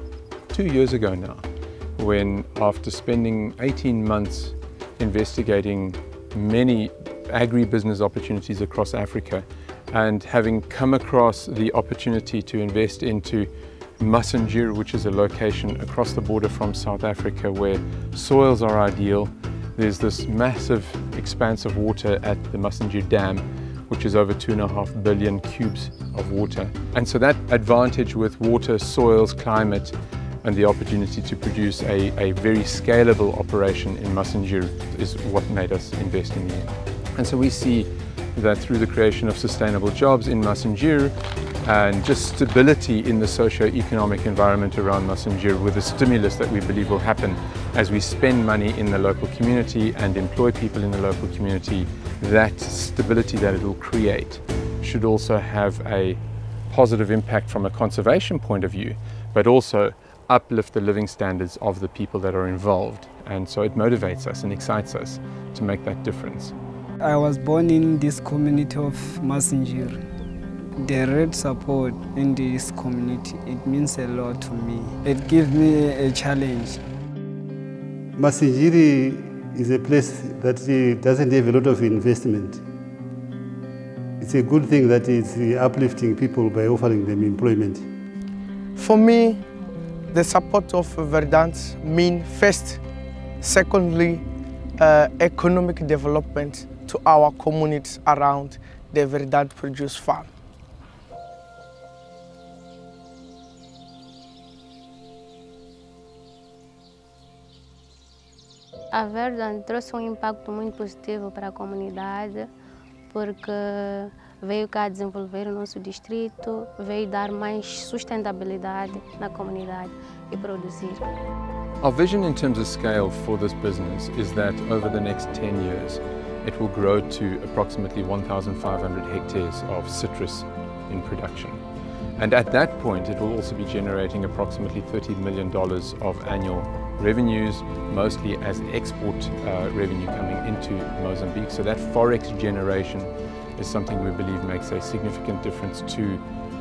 two years ago now, when after spending 18 months investigating many agribusiness opportunities across Africa and having come across the opportunity to invest into Massingir, which is a location across the border from South Africa where soils are ideal. There's this massive expanse of water at the Massingir Dam, which is over two and a half billion cubes of water. And so that advantage with water, soils, climate, and the opportunity to produce a, a very scalable operation in Massingir is what made us invest in it. And so we see that through the creation of sustainable jobs in Massingir and just stability in the socio-economic environment around Massingir with the stimulus that we believe will happen as we spend money in the local community and employ people in the local community, that stability that it will create should also have a positive impact from a conservation point of view, but also uplift the living standards of the people that are involved. And so it motivates us and excites us to make that difference. I was born in this community of Massingir. The red support in this community, it means a lot to me. It gives me a challenge. Massingir is a place that doesn't have a lot of investment. It's a good thing that it's uplifting people by offering them employment. For me, the support of Verdant means first, secondly, uh, economic development to our communities around the Verdant Produce Farm. A trouxe um impacto muito positivo para a comunidade, porque veio cá desenvolver o nosso distrito, veio dar mais sustentabilidade na comunidade e produzir. Our vision in terms of scale for this business is that over the next 10 years, it will grow to approximately 1,500 hectares of citrus in production. And at that point, it will also be generating approximately $30 million of annual revenues, mostly as export uh, revenue coming into Mozambique. So that forex generation is something we believe makes a significant difference to